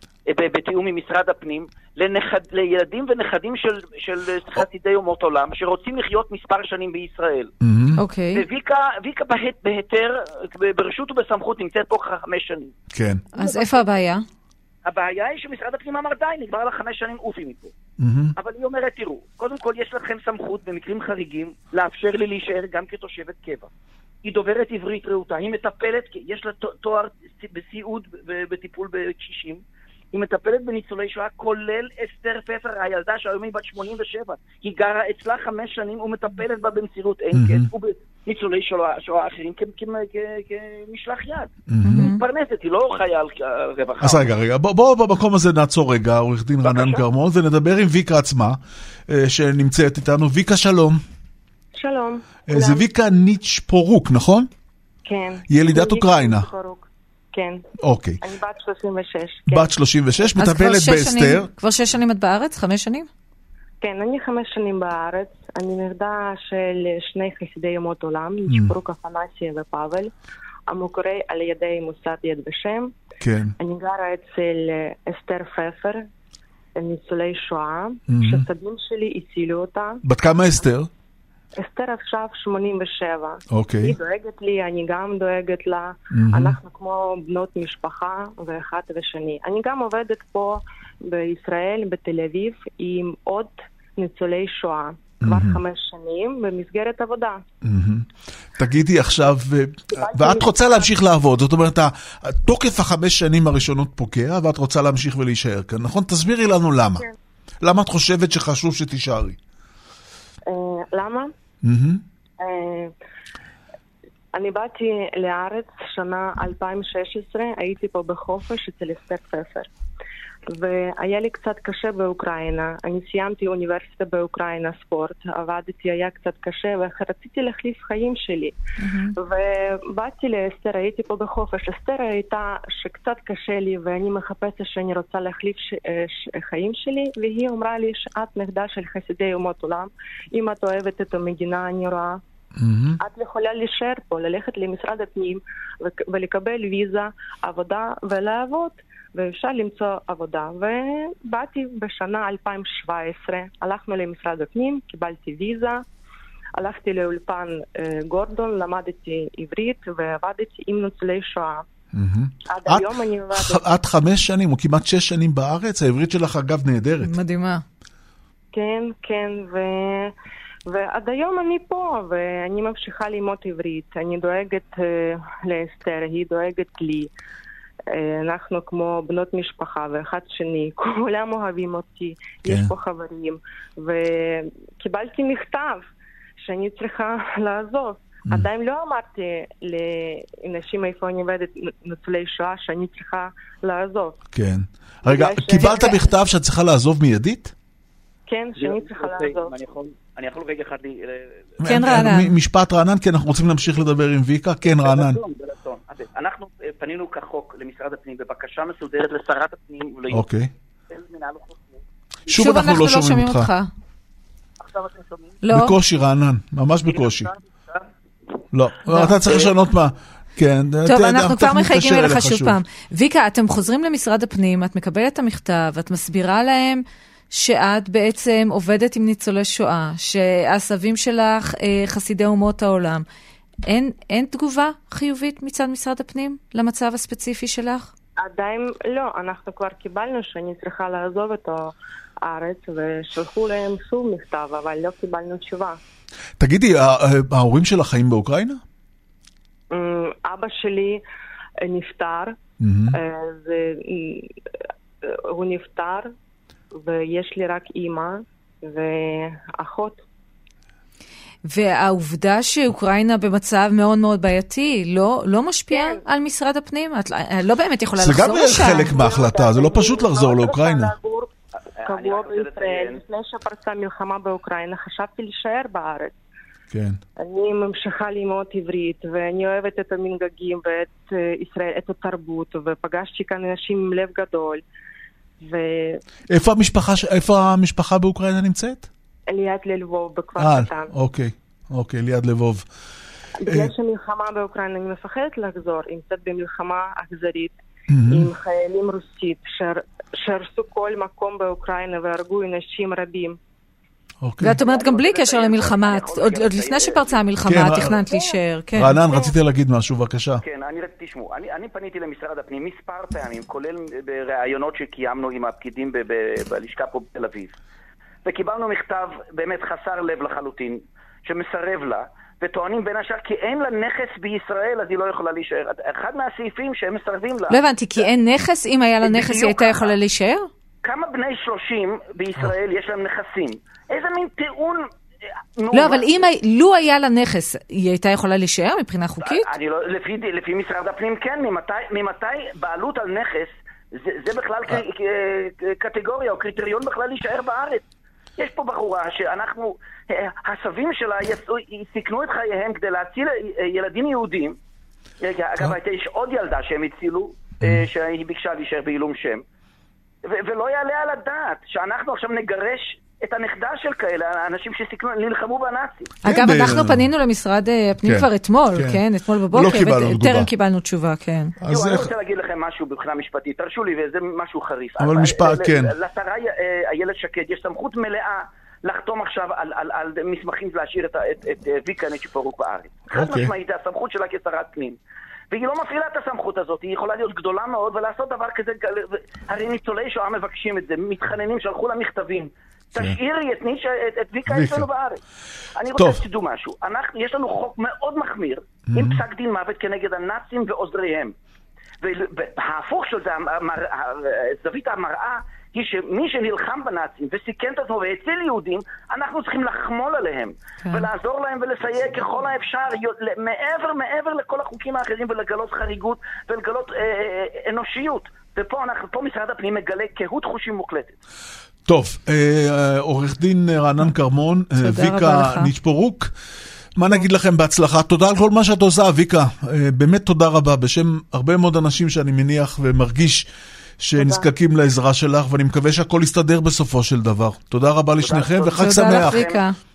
אה, ב- בתיאום עם משרד הפנים, לנכד, לילדים ונכדים של, של אה, חסידי אומות עולם, שרוצים לחיות מספר שנים בישראל. מהמם, אוקיי. וויקה ויקה בהת- בהיתר, ב- ברשות ובסמכות, נמצאת פה כבר חמש שנים. כן. אז איפה הבעיה? הבעיה היא שמשרד הפנים אמר די, נגמר לך חמש שנים, עופי מפה. מהמם, אבל היא אומרת, תראו, קודם כל יש לכם סמכות במקרים חריגים לאפשר לי להישאר גם כתושבת קבע. היא דוברת עברית רהוטה, היא מטפלת, יש לה ת- תואר בסיעוד ובטיפול בקשישים. היא מטפלת בניצולי שואה, כולל אסתר פפר, הילדה שהיום היא בת 87. היא גרה אצלה חמש שנים ומטפלת בה במסירות אין מהמם. קץ, ובניצולי שואה שואה אחרים כ- כ- כ- כמשלח יד. מהמם. היא מתפרנסת, היא לא חייל אה, רווחה. אז רגע, רגע, בוא- בואו במקום הזה נעצור רגע, עורך דין רענן בבקשה. כרמון, ונדבר עם ויקה עצמה, אה, שנמצאת איתנו. ויקה, שלום. שלום. אה, זה כולם. ויקה ניצ'פורוק, נכון? כן. ילידת אני אוקראינה. מקורוק. כן, אוקיי. אני בת 36. כן, בת 36, אז כבר מטפלת שש באסתר. שנים- כבר שש שנים את בארץ? חמש שנים? כן, אני חמש שנים בארץ. אני נכדה של שני חסידי אומות עולם, Mm. נשפרוק אפנסיה ופאבל, המוכרי על ידי מוסד יד ושם. כן. אני גרה אצל אה, אסתר פפר, ניצולי שואה, Mm-hmm. שסבים שלי הצילו אותה. בת כמה אסתר? אסתר עכשיו 87. אוקיי. היא דואגת לי, אני גם דואגת לה. אנחנו כמו בנות משפחה ואחת ושני. אני גם עובדת פה בישראל, בתל אביב, עם עוד ניצולי שואה. כבר חמש שנים במסגרת עבודה. מהמם. תגידי עכשיו, ו- ואת רוצה להמשיך לעבוד, זאת אומרת, תוקף החמש שנים הראשונות פוקע, ואת רוצה להמשיך ולהישאר כאן, נכון? תסבירי לנו למה. כן. למה את חושבת שחשוב שתישארי? אה, למה? מהמם. אה, אני באתי לארץ שנה 2016, הייתי פה בחופש אצל אסתר פפר. והיה לי קצת קשה באוקראינה. אני סיימתי אוניברסיטה באוקראינה, ספורט, עבדתי, היה קצת קשה, ורציתי להחליף חיים שלי. ובאתי לאסתר, הייתי פה בחופש. אסתר הייתה שקצת קשה לי, ואני מחפשת שאני רוצה להחליף ש... אה, ש... חיים שלי, והיא אמרה לי שאת נכדה של חסידי אומות עולם, אם את אוהבת את המדינה הנראה. מהמם. את יכולה להישאר פה, ללכת למשרד הפנים ו- ולקבל ויזה, עבודה ולעבוד, ואפשר למצוא עבודה. ובאתי בשנה 2017, הלכנו למשרד הפנים, קיבלתי ויזה, הלכתי לאולפן אה, גורדון, למדתי עברית ועבדתי עם ניצולי שואה. מהמם. עד את- היום אני עבדתי, ח- את חמש שנים, או כמעט שש שנים בארץ, העברית שלך אגב נהדרת. מדהימה. כן, כן, ו... ועד היום אני פה, ואני ממשיכה ללמוד עברית. אני דואגת uh, לאסתר, היא דואגת לי. אה, אנחנו כמו בנות משפחה ואחד שני, כולם אוהבים אותי, כן. כן. יש פה חברים. וקיבלתי מכתב שאני צריכה לעזוב. Mm. עדיין לא אמרתי לאנשים איפה אני עובדת, ניצולי שואה, שאני צריכה לעזוב. כן. רגע, בגלל ש- קיבלת מכתב שאת צריכה לעזוב מיידית? כן, שאני צריכה רוצה, לעזוב. אם אוקיי, אני יכול- אני יכול רגע אחד... ל- ל- כן, אה, רענן. מ- משפט רענן, כי אנחנו רוצים להמשיך לדבר עם ויקה. כן, רענן. לא. ברצון, ברצון. אז אנחנו אה, פנינו כחוק למשרד הפנים בבקשה מסודרת לשרת הפנים וליועץ אוקיי. מנהל האוכלוסין. שוב אנחנו לא שומעים אותך. עכשיו אתם שומעים? לא, בקושי, רענן. ממש בקושי. לא. לא. אתה צריך לשנות מה... כן. טוב, אתה- אנחנו תכף כבר מחייגים נתקשר אליך שוב פעם. ויקה, אתם חוזרים למשרד הפנים, את מקבלת את המכתב, את מסבירה להם שאת בעצם עובדת עם ניצולי שואה, שהסבים שלך אה, חסידי אומות העולם. אין, אין תגובה חיובית מצד משרד הפנים למצב הספציפי שלך? עדיין לא, אנחנו כבר קיבלנו שאני צריכה לעזוב את הארץ ושלחו להם שוב מכתב, אבל לא קיבלנו תשובה. תגידי, ה- ה- ההורים שלך חיים באוקראינה? אמ, אבא שלי אה, נפטר, מהמם. אה, זה, אה, הוא נפטר ויש לי רק אימא ואחות. והעובדה שאוקראינה במצב מאוד מאוד בעייתי, לא, לא משפיעה כן. על משרד הפנים? את אה, לא באמת יכולה זה גם לחזור לשם. חלק מההחלטה, זה לא פשוט לחזור מאוד לאוקראינה. רוצה לגור אה, אני קבוע רק רוצה בישראל. לציין. לפני שפרצה מלחמה באוקראינה חשבתי להישאר בארץ. כן. אני ממשיכה ללמוד עברית, ואני אוהבת את המנגגים ואת אה, ישראל, את התרבות, ופגשתי כאן אנשים עם לב גדול, וליד איפה המשפחה ש- איפה המשפחה באוקראינה נמצאת? ללבוב, בכפר אה, קטן. אוקיי. אוקיי, ליד לבוב. בגלל שמלחמה באוקראינה, אני מפחדת לחזור, היא נמצאת במלחמה אכזרית, מהמם. עם חיילים רוסית, שהר- שהרסו כל מקום באוקראינה והרגו אנשים רבים. אוקיי. ואת אומרת, גם בלי קשר למלחמה, אני את- יכול עוד גם עוד לציין- לפני שפרצה המלחמה, כן, את רע- תכננת להישאר, כן. רענן, רצית להגיד משהו, בבקשה. כן, אני, תשמעו, אני, אני פניתי למשרד הפנים מספר פעמים, כולל בראיונות שקיימנו עם הפקידים ב, ב, בלשכה פה בתל אביב. וקיבלנו מכתב באמת חסר לב לחלוטין, שמסרב לה, וטוענים בין השאר כי אין לה נכס בישראל, אז היא לא יכולה להישאר. אחד מהסעיפים שהם מסרבים לה, לא הבנתי, כי אין נכס? אם היה לה נכס היא בדיוק הייתה ככה. יכולה להישאר? כמה בני 30 בישראל יש להם נכסים? איזה מין טיעון... אה, מעוות. לא, אבל אם, הי- לו היה לה נכס, היא הייתה יכולה להישאר מבחינה חוקית? אני לא, לפי, לפי משרד הפנים כן, ממתי, ממתי בעלות על נכס זה, זה בכלל ק, ק, קטגוריה או קריטריון בכלל להישאר בארץ. יש פה בחורה שאנחנו, אה, הסבים שלה יצאו, סיכנו את חייהם כדי להציל אה, ילדים יהודים. רגע, אגב, הייתה יש עוד ילדה שהם הצילו, אה, שהיא ביקשה להישאר בעילום שם. ו- ולא יעלה על הדעת שאנחנו עכשיו נגרש את הנכדה של כאלה, האנשים שסיכנו, נלחמו בנאצים. אגב, כן, ב- אנחנו פנינו למשרד אה, הפנים כן, כבר כן. אתמול, כן? אתמול לא בבוקר, קיבלנו וט- תגובה. טרם קיבלנו תשובה, כן. אז תראו, לא, אני איך... רוצה להגיד לכם משהו מבחינה משפטית, תרשו לי, וזה משהו חריף. אבל אה, משפט, ל- כן. ל- לשרה אה, איילת שקד יש סמכות מלאה לחתום עכשיו על- על- על מסמכים ולהשאיר את ה- את- את, אה, ויקה נצ'יפורוק בארץ. חד אוקיי. משמעית, זה הסמכות שלה כשרת פנים. והיא לא מפעילה את הסמכות הזאת, היא יכולה להיות גדולה מאוד ולעשות דבר כזה, ג- ו- הרי ניצולי שואה מבקשים את זה, מתחננים, שלחו לה מכתבים. תשאירי את נישה, את- את ויקה כן. ויקה. אצלנו בארץ. אני טוב. Mm-hmm. רוצה שתדעו משהו, אנחנו, יש לנו חוק מאוד מחמיר, עם פסק דין מוות כנגד הנאצים ועוזריהם. וההפוך של זה, המר... זווית המראה, היא שמי שנלחם בנאצים וסיכן את עצמו והציל יהודים, אנחנו צריכים לחמול עליהם. כן. כן. ולעזור להם ולסייע ככל האפשר, יו- ל- מעבר, מעבר לכל החוקים האחרים, ולגלות חריגות ולגלות אה, אה, אנושיות. ופה אנחנו, פה משרד הפנים מגלה קהות חושים מוחלטת. טוב, אה, עורך דין רענן כרמון, אה, תודה רבה ויקה לך. ניצ'פורוק, מה נגיד לכם בהצלחה? תודה על כל מה שאת עושה, ויקה. אה, באמת תודה רבה, בשם הרבה מאוד אנשים שאני מניח ומרגיש שנזקקים לעזרה שלך, ואני מקווה שהכל יסתדר בסופו של דבר. תודה רבה לשניכם, וחג תודה לך, שמח. ריקה.